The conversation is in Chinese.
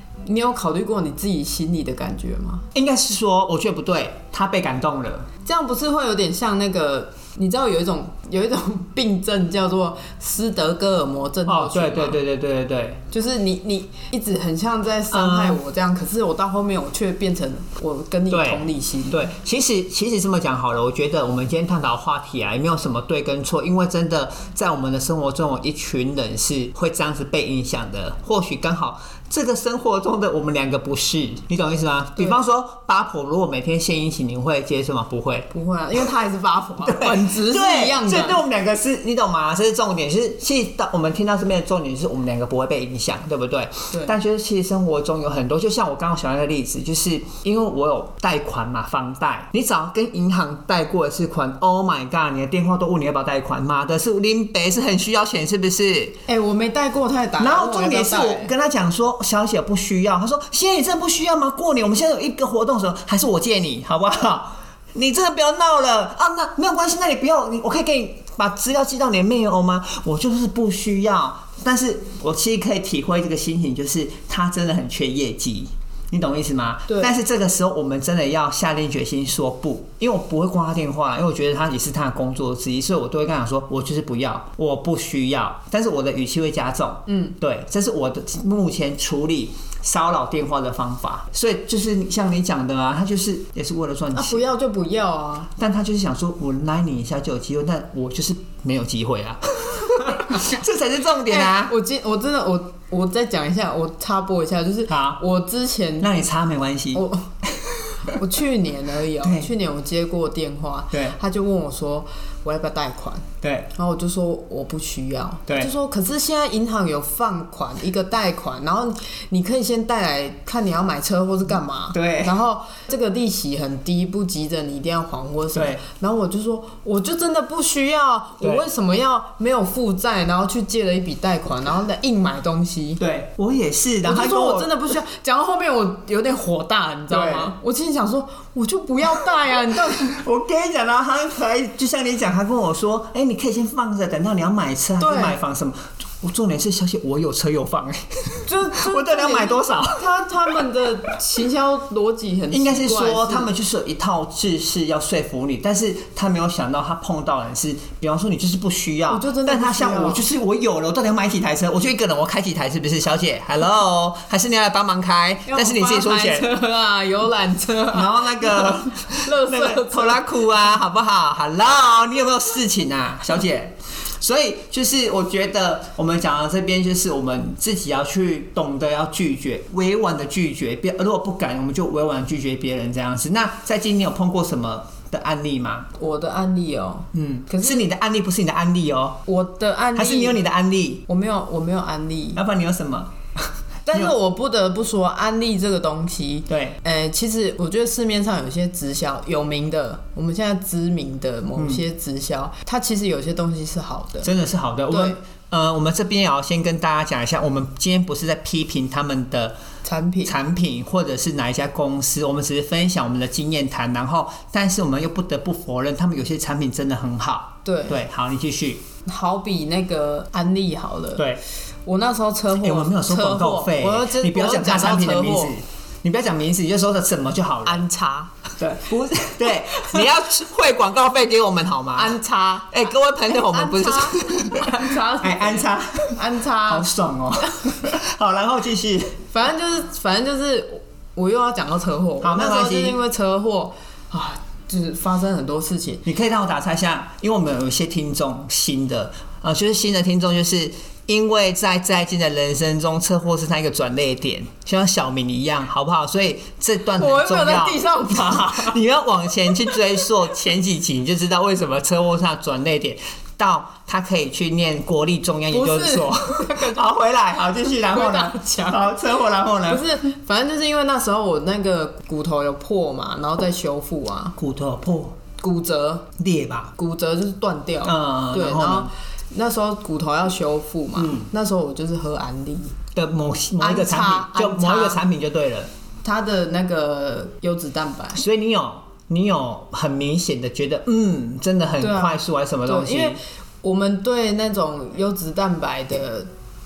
你有考虑过你自己心里的感觉吗？应该是说，我觉得不对，他被感动了，这样不是会有点像那个你知道有一种有一种病症叫做斯德哥尔摩症候哦，嗯群吗对对，对对对对对，就是你你一直很像在伤害我这嗯样，可是我到后面我却变成我跟你对同理心，对，其实其实这么讲好了，我觉得我们今天探讨的话题啊，也没有什么对跟错，因为真的在我们的生活中，有一群人是会这样子被影响的。或许刚好这个生活中的我们两个不是，你懂意思吗？比方说八婆，如果每天献殷勤，你会接受吗？不会。不会啊，因为他还是八婆嘛，本质是对，一样所以对我的。们两个是，你懂吗？这是重点，是其实到我们听到这边的重点是我们两个不会被影响，对不对？对但就是其实生活中有很多，就像我刚刚想那个例子，就是因为我有贷款嘛，房贷，你只要跟银行贷过一次款，Oh my god，你的电话都问你要不要贷款，妈的是林北是很需要钱，是不是？哎、我没带过，他也打来然问后我重点是要不要我带跟他讲说，小姐不需要。他说现在你真的不需要吗？过年我们现在有一个活动什么，还是我借你好不好？你真的不要闹了啊！那没有关系，那你不要你，我可以给你把资料寄到你的 mail 吗？我就是不需要，但是我其实可以体会这个心情，就是他真的很缺业绩。你懂意思吗？对但是这个时候，我们真的要下定决心说不，因为我不会挂他电话，因为我觉得他也是他的工作之一，所以我都会跟他讲说，我就是不要，我不需要。但是我的语气会加重，嗯，对，这是我的目前处理骚扰电话的方法。所以就是像你讲的啊，他就是也是为了赚啊，钱，不要就不要啊，但他就是想说，我拉你一下就有机会，但我就是没有机 会啊，这才是重点哎啊。我今我真的我我再讲一下，我插播一下，就是好我之前让你插没关系，我 我去年而已哦、对去年我接过电话，对他就问我说我要不要贷款，对然后我就说我不需要，对他就说可是现在银行有放款一个贷款，然后你可以先贷来看你要买车或是干嘛，对然后这个利息很低，不急着你一定要还或什么对，然后我就说我就真的不需要，对我为什么要没有负债，然后去借了一笔贷款，然后再硬买东西，对，我也是，然我后他就跟说我我真的不需要。讲到后面我有点火大，你知道吗？我心里想说，我就不要带啊！你到底我跟你讲啦，他还就像你讲，他跟我说，哎、你可以先放着，等到你要买车还对是买房什么。我重点是，小姐，我有车有 房、哎，就就我到底要买多少？他他们的行销逻辑很奇怪应该是说是他们就是有一套制式要说服你，但是他没有想到他碰到的人是，比方说你就是不需要，我就真的但他不需要像我就是我有了，我到底要买几台车？我就一个人，我开几台是不是？小姐，Hello，还是你要来帮忙开？但是你自己出钱。嗯要我帮他买车啊，游览车啊，然后那个 垃那个圾拖车。拉苦啊，好不好？Hello，你有没有事情啊，小姐？所以就是我觉得我们讲到这边，就是我们自己要去懂得要拒绝，委婉的拒绝，别如果不敢，我们就委婉地拒绝别人这样子。那在今天有碰过什么的案例吗？我的案例哦，嗯，可是是你的案例，不是你的案例哦，我的案例还是你有你的案例？我没有我没有案例，要不然你有什么？但是你有我不得不说，安利这个东西，对呃，其实我觉得市面上有些直销有名的，我们现在知名的某嗯些直销，它其实有些东西是好的，真的是好的。我们呃，我们这边也要先跟大家讲一下，我们今天不是在批评他们的产品产品或者是哪一家公司，我们只是分享我们的经验谈，然后但是我们又不得不否认，他们有些产品真的很好。对对，好，你继续。好比那个安利好了，对，我那时候车祸，呃哎、我们没有收广告费车祸我又，真你不要我又讲他产品的到名车字祸，你不要讲名字，你就说的什么就好了。安插啊对，不是， 对，你要汇广告费给我们好吗？安插，哎、各位朋友，我们不是 安插安插，哎安插，安好插，爽 哦。好，然后继续。反正就是反正就是我又要讲到车祸，好我那时没候关系就是因为车祸啊，就是发生很多事情。你可以让我打岔一下，因为我们有一些听众新的，呃，就是新的听众，就是因为在在进的人生中，车祸是他一个转捩点，就像小明一样，好不好？所以这段很我又重没有在要。地 上爬。你要往前去追溯前几集，你就知道为什么车祸是他的转捩点，到他可以去念国立中央研究所。 好，回来，好，继续，然后呢回答？墙好，车祸，然后不呢？是，反正就是因为那时候我那个骨头有破嘛，然后再修复啊，骨头破骨折，裂吧？骨折就是断掉，嗯对，然然后呢嗯后那时候骨头要修复嘛，那时候我就是喝安利，的某某一个产安插品，就某一个安插产品就对了。它的那个优质蛋白，所以你有你有很明显的觉得，嗯，真的很对啊快速还是什么东对，西？因为我们对那种优质蛋白的